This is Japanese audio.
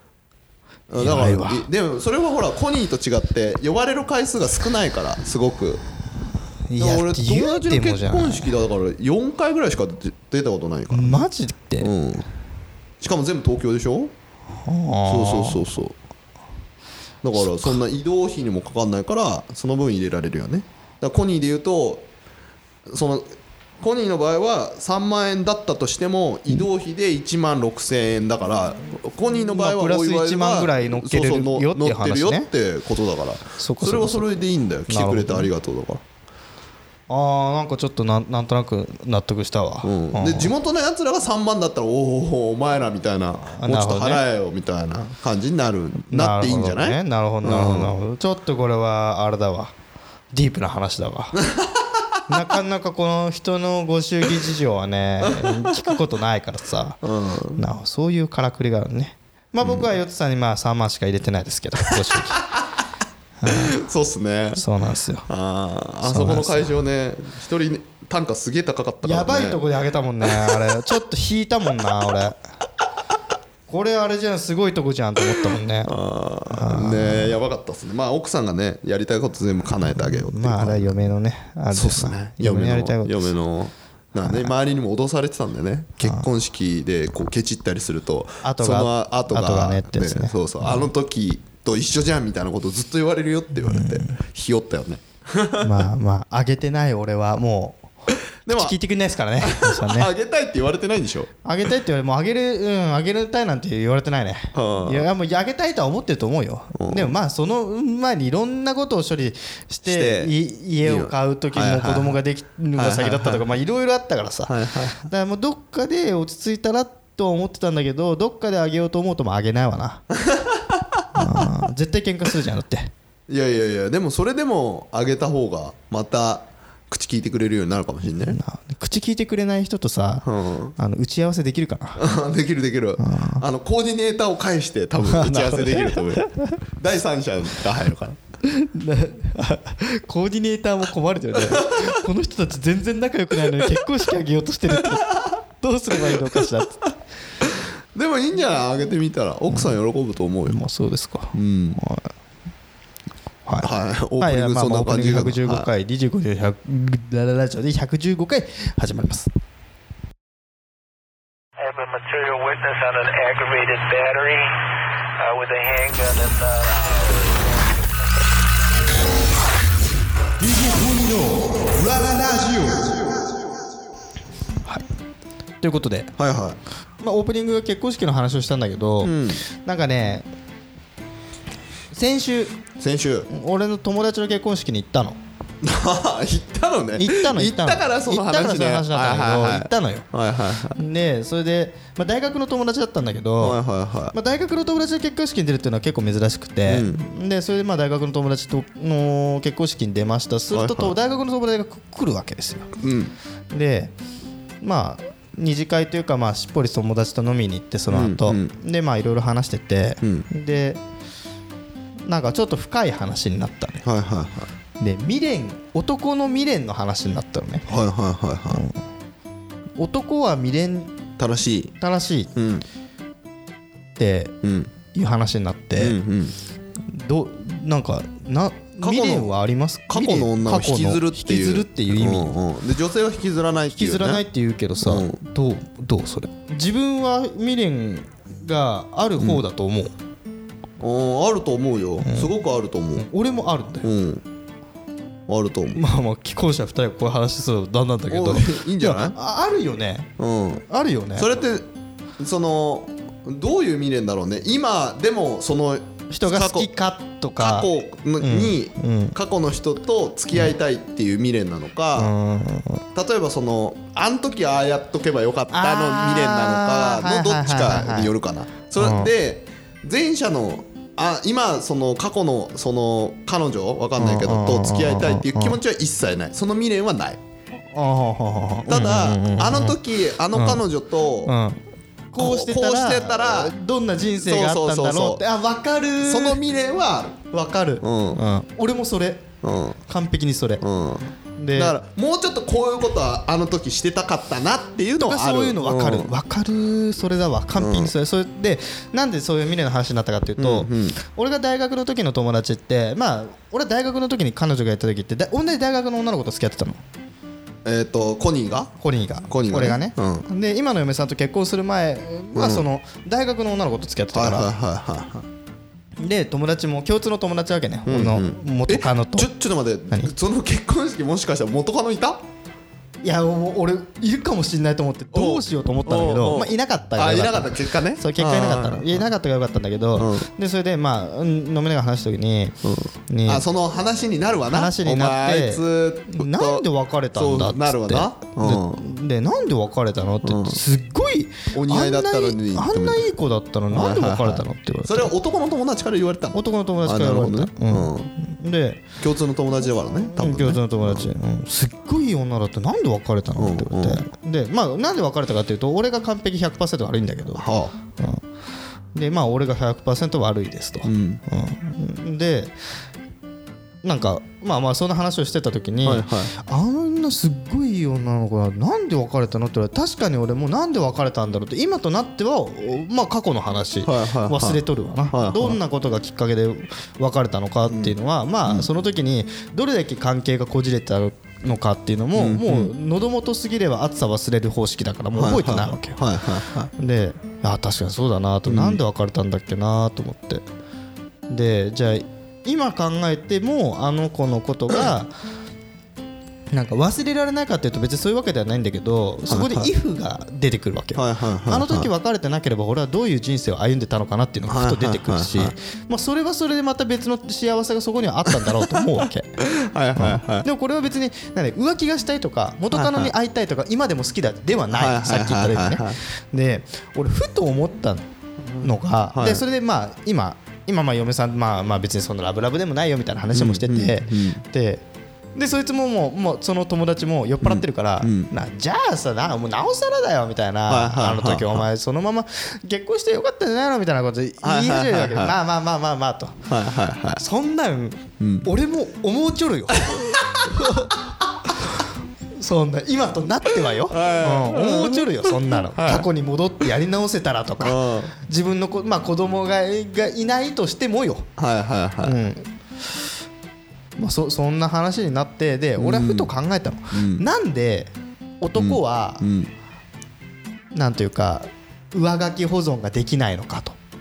だから偉いわいでもそれはほらコニーと違って呼ばれる回数が少ないからすごくいでやも俺友言う達てのもじ結ゃな婚い式だから4回ぐらいしか出出たことないからマジでうんしかも全部東京でしょそそうそうそうそうだからそんな移動費にもかかんないからその分入れられるよねだからコニーで言うとそのコニーの場合は3万円だったとしても移動費で1万6000円だからコニーの場合はまあプラスお祝いは1万ぐらい乗っけれるそうそうよっていう話ね乗ってるよってことだからそそこそこれはそれでいいんだよ来てくれてありがとうだからああなんかちょっとなんなんとなく納得したわ、うん、で地元のやつらが3万だったらおおお前らみたいなもうちょっと払えよみたいな感じになるなっていいんじゃないなるほどねなるほどなるほど、ちょっとこれはあれだわディープな話だ わなかなかこの人のご祝儀事情は ね聞くことないからさ、なそういうからくりがあるねまあ僕はヨッツさんにまあ3万しか入れてないですけどご祝 儀そうっすねそうなんですよあーあそこの会場ね一人単価すげえ高かったから、ね、やばいとこであげたもんねあれちょっと引いたもんな俺これあれじゃんすごいとこじゃんと思ったもんねあーねえやばかったっすねまあ奥さんがねやりたいこと全部叶えてあげようっていうまああれは嫁のねあれそうっすね嫁のやりたいこと 嫁のなんかね、周りにも脅されてたんでね結婚式でこうケチったりすると後がその後が後がねってやつねそうそうあの時と一緒じゃんみたいなことをずっと言われるよって言われてひよったよねまあまああげてない俺はもうでも聞いてくれないです からね皆さんねあげたいって言われてないんでしょあげたいって言われもうあげるうんあげるたいなんて言われてないねはあいやもうあげたいとは思ってると思うよでもまあその前にいろんなことを処理してしてい家を買う時はいもはいは子い供ができるのが先だったとかまあいろいろあったからさいだはからもうどっかで落ち着いたらとは思ってたんだけどどっかであげようと思うともあげないわ なあー絶対喧嘩するじゃんだっていやいやいやでもそれでもあげた方がまた口聞いてくれるようになるかもしれないな口聞いてくれない人とさん あの打ち合わせできるかな できるできるあのコーディネーターを介して多分打ち合わせできると思うよ 第三者が入るからコーディネーターも困るよねこの人たち全然仲良くないのに結婚式あげようとしてるってどうすればいいのかしらってでもいいんじゃないあげてみたら奥さん喜ぶと思うよもうそうですかうんはいはいオーはいプニングまあそんまあなオープ感ニじング115がはい回25秒100ラララジオで115回始まります I have a material witness on an aggravated battery uh, with a handgun and uh, DJ ラララジということで、オはいはまあ、オープニングが結婚式の話をしたんだけど、んなんかね先週い先週 俺の友達の結婚式に行ったの行ったのね行ったの行ったからその行ったから話そのね話なんだけど、はいはいはい行ったのよはいはいでそれで、まあ、大学の友達だったんだけど、はいはいはまいあ、大学の友達の結婚式に出るっていうのは結構珍しくて、でそれでまあ大学の友達との結婚式に出ましたするとはいはと大学の友達が来るわけですようんでまあ二次会というかまあしっぽり友達と飲みに行ってその後、うんでまあいろいろ話してて、うでなんかちょっと深い話になったねはいはいはいで未練男の未練の話になったのねはいはいはいは男は未練い正しいたらしいっうんてうんいう話になっうんうて、んどうなんかな過去の未練はあります過去の女を引きずるってい過去の引きうずるっていう意味、んうんで女性は引きずらないって引きいうねずらないって言うけどさ、うんどうどうそれ自分は未練がある方だと思う、うんあると思うよすごくあると思う俺もあるんだよ、うんあると思うまあまあ既婚者2人がこういう話するのだんだんだけどおいいいんじ ゃないやああるよねうんあるよねそれってそのどういう未練だろうね今でもその人が好きかと過か去のにうん過去の人と付き合いたいっていう未練なのかうん例えばそのあん時ああやっとけばよかったのあー未練なのかのどっちはいはいはいはいかはいによるかな。それで前者のあ今その過去のその彼女わかんないけうんどと付き合いたいっていううん気持ちは一切ないその未練はないあはははただうんうんうんうんあの時あの彼女とうんこうしてたらこうしてたらどんな人生があったんだろうってあ分かるその未練はわかる、ううんん俺もそれうん完璧にそれ、うんでだからもうちょっとこういうことはあの時してたかったなっていうのはあるそういうの分かる、うん分かるそれだわ完璧にそれ,、それでなんでそういう未練の話になったかっていうと、うんうん俺が大学の時の友達ってまあ俺は大学の時に彼女がいた時ってだ同じ大学の女の子と付き合ってたのえっ、とコニーがコニーがコニーがね俺がね、で今の嫁さんと結婚する前はその大学の女の子と付き合ってたはいはかいら、はいはいで友達も共通の友達わけね、俺の元カノとちょちょっと待って何その結婚式もしかしたら元カノいたいやお俺いるかもしれないと思ってどうしようと思ったんだけおうおうおど、うまあ、いなかったからあいよなかかっったた結果ねそう結果いなかったのいなかったからよかったんだけど、うんでそれでまあうん飲めながら話した時に,、にあその話になるわな話になってお前あいつとなんで別れたんだっつっそうてなるわなうんででなんで別れたのって言ってすっごいお似合いだったのにあんないあんないい子だったのになんで別れたのって言われてそれは男の友達から言われたの男の友達から言われて、あなるほどねうん、で共通の友達だからね多分ね共通の友達、うんすっごいいい女だってなんで別れたのって言われて、でまあなんで別れたかっていうと俺が完璧100%悪いんだけどはでまあ俺が100%悪いですと、あうんうんでなんかまあまあそんな話をしてた時に、はいはいあんなすっごいいい女の子なのになんで別れたのって言われて確かに俺もなんで別れたんだろうって今となってはまあ過去の話、はいはいはい忘れとるわな、はいはいどんなことがきっかけで別れたのかっていうのは、まあその時にどれだけ関係がこじれたのかっていうのも、もう喉元すぎれば暑さ忘れる方式だからもう覚えてないわけよ、はいはいはいであ確かにそうだなと、なんで別れたんだっけなと思ってでじゃあ今考えてもあの子のことがなんか忘れられないかっていうと別にそういうわけではないんだけどそこで「if」が出てくるわけよ、はいはいはいはいあの時別れてなければ俺はどういう人生を歩んでたのかなっていうのがふと出てくるしはいはいまあそれはそれでまた別の幸せがそこにはあったんだろうと思うわけ。はいはいはいでもこれは別になんで浮気がしたいとか元カノに会いたいとか今でも好きだでははいなはいいさっき言ったようにねはいはいはいで俺ふと思ったのが、はいでそれでまあ今今まあ嫁さん、まあ、まあ別にそんなラブラブでもないよみたいな話もしてて、うんうんででそいつももうもうその友達も酔っ払ってるから、うんなじゃあさなもうなおさらだよみたいな、はいはいはいあの時お前そのまま結婚してよかったんじゃないのみたいなこと言い始めるわけで、はいはいはいはいまあまあまあまあまあとはいはいはいそんなん、俺も思うちょるよそんな今となってはよ、はいうん思うちょるよそんなの、はい過去に戻ってやり直せたらとか、うん自分のこ、まあ、子供ががいないとしてもよ、はいはいはいうんまあ、そそんな話になってで俺はふと考えたの、うんなんで男は、うんなんというか上書き保存ができないのかと。